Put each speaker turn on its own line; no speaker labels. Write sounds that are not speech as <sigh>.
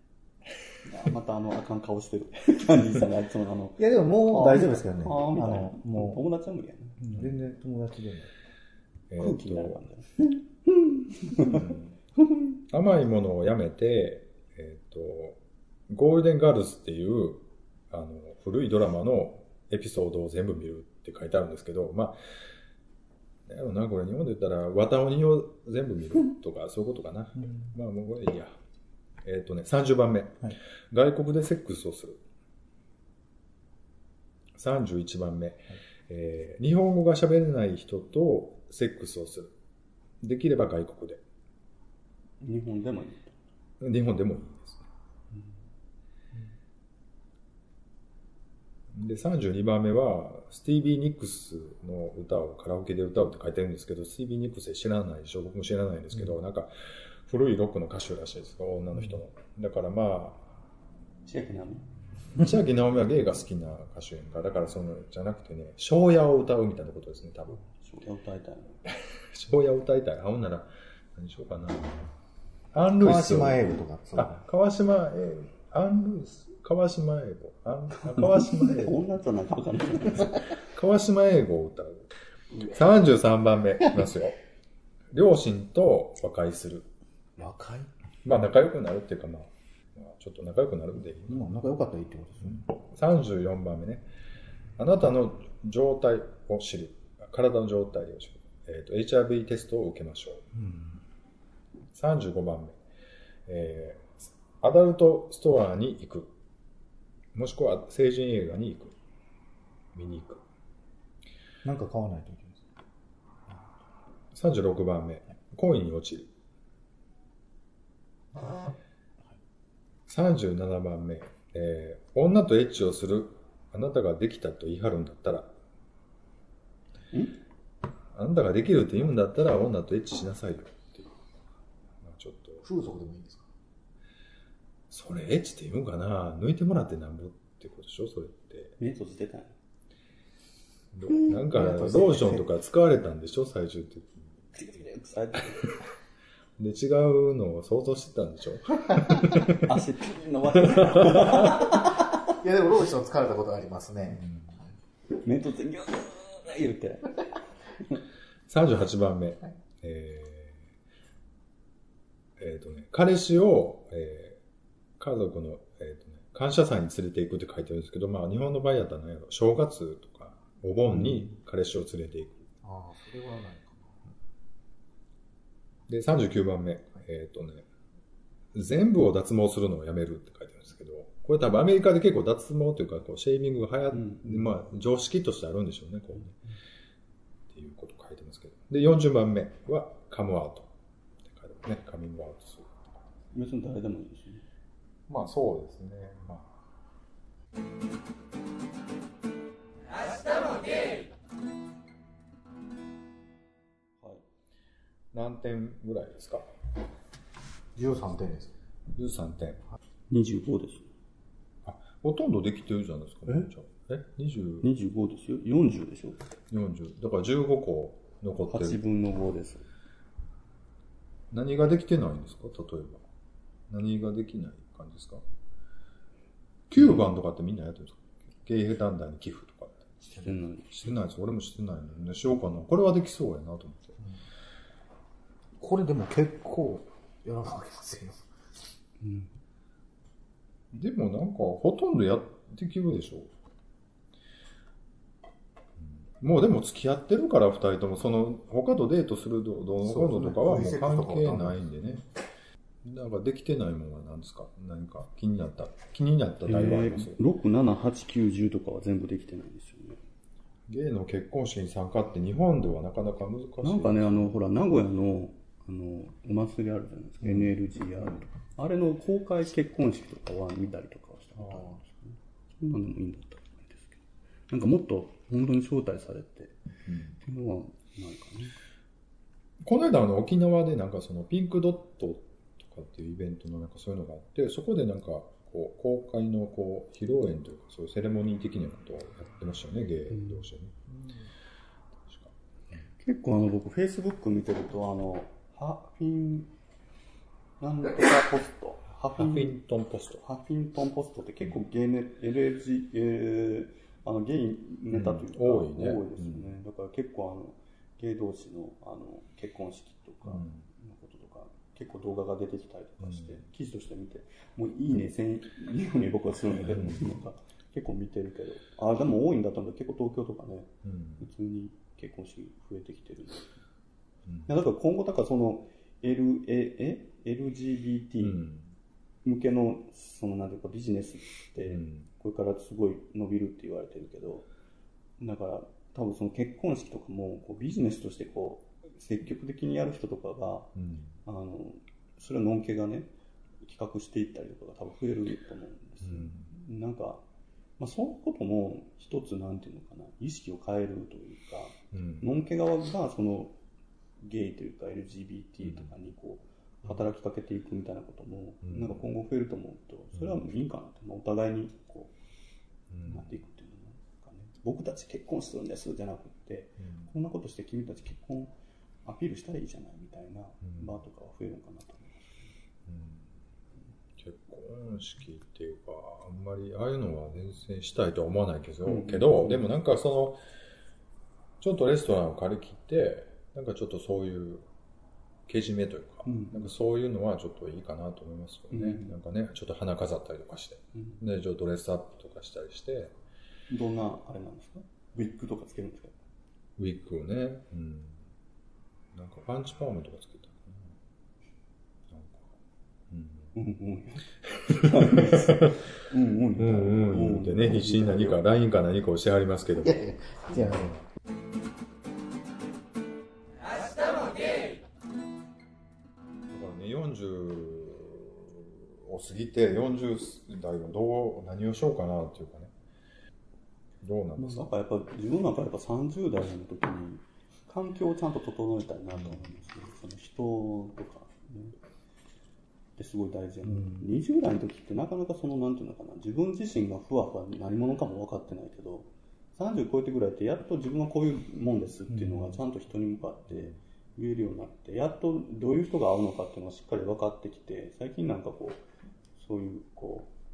あまたあの、あかん顔してる。 <laughs> キャンディーさんが、そのあの、
いや、でももう
あー
大丈夫ですけどね。あ
あーみたいな
の、も
友達は無理や
う、全然友達でも。
え
な。
ー
空
っ
気になる感
と、
じだね
<laughs> 甘いものをやめて、えーっと、ゴールデンガールズっていう、あの、古いドラマのエピソードを全部見るって書いてあるんですけど、まあ、なんやろな、これ日本で言ったら、綿鬼を全部見るとか、そういうことかな。 <laughs> まあもうこれいいや。えっ、とね、30番目、
い
外国でセックスをする。 31番目、えー日本語が喋れない人とセックスをする。できれば外国で。
日本でもいい。
日本でもいいです。で、32番目は、スティービー・ニックスの歌をカラオケで歌うって書いてるんですけど、スティービー・ニックス知らないでしょ僕も知らないんですけど、なんか、古いロックの歌手らしいですよ女の人の。だからま
千秋奈美。
あ、千秋直美は芸が好きな歌手やんか。だからその、じゃなくてね、昭夜を歌うみたいなことですね、多分。 <laughs>
そうだ歌いたい。
昭夜を歌いたい。あ、ほんなら、何しようかな。アン・ルイ
川
スを。
島英語とか、そう
あ、川島英語、アンルイス、川島英語、アンあ川島英語、
女となんかわかんない。
川島英語を歌う。33番目、いきますよ。 <laughs> 両親と和解する。
若い
まあ仲良くなるっていうかまあ、まあちょっと仲良くなるんでいいな
今仲良かったらいいってことですね。
34番目ね。あなたの状態を知る。体の状態を知る。えっ、と、HIV テストを受けましょう。35番目。えーアダルトストアに行く。もしくは成人映画に行く。見に行く。
なんか買わないといけないです。
36番目。恋に落ちる。37番目。えー女とエッチをする。あなたができたと言い張るんだったら。あなたができるって言うんだったら、女とエッチしなさいよっていう。まあ、ちょっと、
風俗でもいいんですか
それエッチって言うんかな抜いてもらってなんぼってことでしょそれって。
目閉じ
<laughs>
てたんや
どなんか、ローションとか使われたんでしょ最終的に。
臭い
で、違うのを想像してたんでしょ
足ピーン伸ばして、
いや、でもローション疲れたことありますね。
目閉じてギュー言って。
38番目。えーえーとね、彼氏を、えー家族の、えーとね、感謝祭に連れて行くって書いてあるんですけど、まあ、日本の場合やったら何やろ正月とか、お盆に彼氏を連れて行く。
ああ、それはないか
で、39番目。えっ、とね、全部を脱毛するのをやめるって書いてあるんですけど、これ多分アメリカで結構脱毛というか、こうシェービングが流行っ
うん
まあ、常識としてあるんでしょうね、こうね。っていうこと書いてますけど。で、40番目は、カムアウト。って書いてますね、カミングアウトする。
別に誰でもいいし。
まあ、そうですね。まあ
はい。
何点ぐらいですか
な。13点です。
?13 点。
25です。
ほとんどできてるじゃないですか、えじゃあえ ?20、
25ですよ。40でしょ。
40。だから15個残って
8
る。
分の5です。
何ができてないんですか例えば。何ができない感じですか ?9 番とかってみんなやってるんですか経営団体に寄付とかって。
してない。
してないです。俺もしてないのにね、しようかな。これはできそうやなと思って。
これでも結構やらなあきませんよ。
でもなんか、ほとんどやってきるでしょ。うんもうでも付き合ってるから、二人とも。その、他とデートするどどうのこうのとかはもう関係ないんでね。なんかできてないものは何ですか何か気になった。気になった
え
台はあります
ー、6、7、8、9、10とかは全部できてないんですよね。
ゲイの結婚式に参加って日本ではなかなか難しい。
なんかね、あの、ほら、名古屋の、あの、お祭りあるじゃないですか。NLGR とか。あれの公開結婚式とかは見たりとかはしたことあるんですけど、ね、そんなのでもいいんだったらいいですけど。なんかもっと本当に招待されて、っていうのはないかね。
この間あの沖縄でなんかそのピンクドットとかっていうイベントのなんかそういうのがあって、そこでなんかこう公開のこう披露宴というかそういうセレモニー的なことをやってましたよね、芸同士でね。確か
結構あの、僕、Facebook 見てると、あの、ハフィン、なんとかポスト。ハフ
ハ
ィ
フィ
ン
ントンポスト。
ハフィントンポストって結構ゲイネ、LG、えー、あのゲイネタというか、
うん多いね
多いですよね。だから結構あの、ゲイ同士のあの結婚式とかのこととか、結構動画が出てきたりとかして、
うん
記事として見て、もういいね、せん、いいように僕はするので、なんか結構見てるけど、あ、でも多いんだと思う結構東京とかね、
うん
普通に結婚式増えてきてるんで。いやだから今後、だからその、L、え、え ?LGBT
うん
向けの、その、なんていうか、ビジネスって、
うん
ここれからすごい伸びるって言われてるけど、だから多分その結婚式とかもこうビジネスとしてこう積極的にやる人とかが、
うん
あの、それはのんけがね、企画していったりとかが多分増えると思うんです
う
よ。
ん
なんか、まあ、そういうことも一つなんていうのかな、意識を変えるというか、
うん
のんけ側がそのゲイというか LGBT とかにこう働きかけていくみたいなことも、
うん
なんか今後増えると思うと、それはもういいかなと、まあお互いにこうなっていくっていうのもなんかね、僕たち結婚するんですじゃなくて、
うん
こんなことして君たち結婚アピールしたらいいじゃないみたいな
うん
場とかは増えるのかなと思います。
結婚式っていうか、あんまり、ああいうのは全然したいとは思わないけど、
うん
けど、でもなんかその、ちょっとレストランを借り切って、なんかちょっとそういう、けじめというか、
うん
なんかそういうのはちょっといいかなと思いますよね。
うん
なんかね、ちょっと花飾ったりとかして、
うん
で、ちょっとドレスアップとかしたりして、
どんなあれなんですかウィッグとかつけるんですか
ウィッグをね、うん。なんかパンチパーマとかつけたかな。なんか、うん。<laughs>
うんうん。うんうん。
うんうん言うてね、必死に何か、LINE か何かをしてはりますけど
い。やいや、違う。
だからね、40を過ぎて、40代をどう、何をしようかなっていうかね。どうなんです
な
か、
んかやっぱ自分なんかやっぱ30代の時に環境をちゃんと整えたいなと思いますね。その人とかね。ってすごい大事やな、20代の時ってなかなかそのなんていうのかな、自分自身がふわふわ何者かも分かってないけど、30超えてぐらいってやっと自分はこういうもんですっていうのがちゃんと人に向かって言えるようになって、やっとどういう人が合うのかっていうのがしっかり分かってきて、最近なんかこう、そういうこ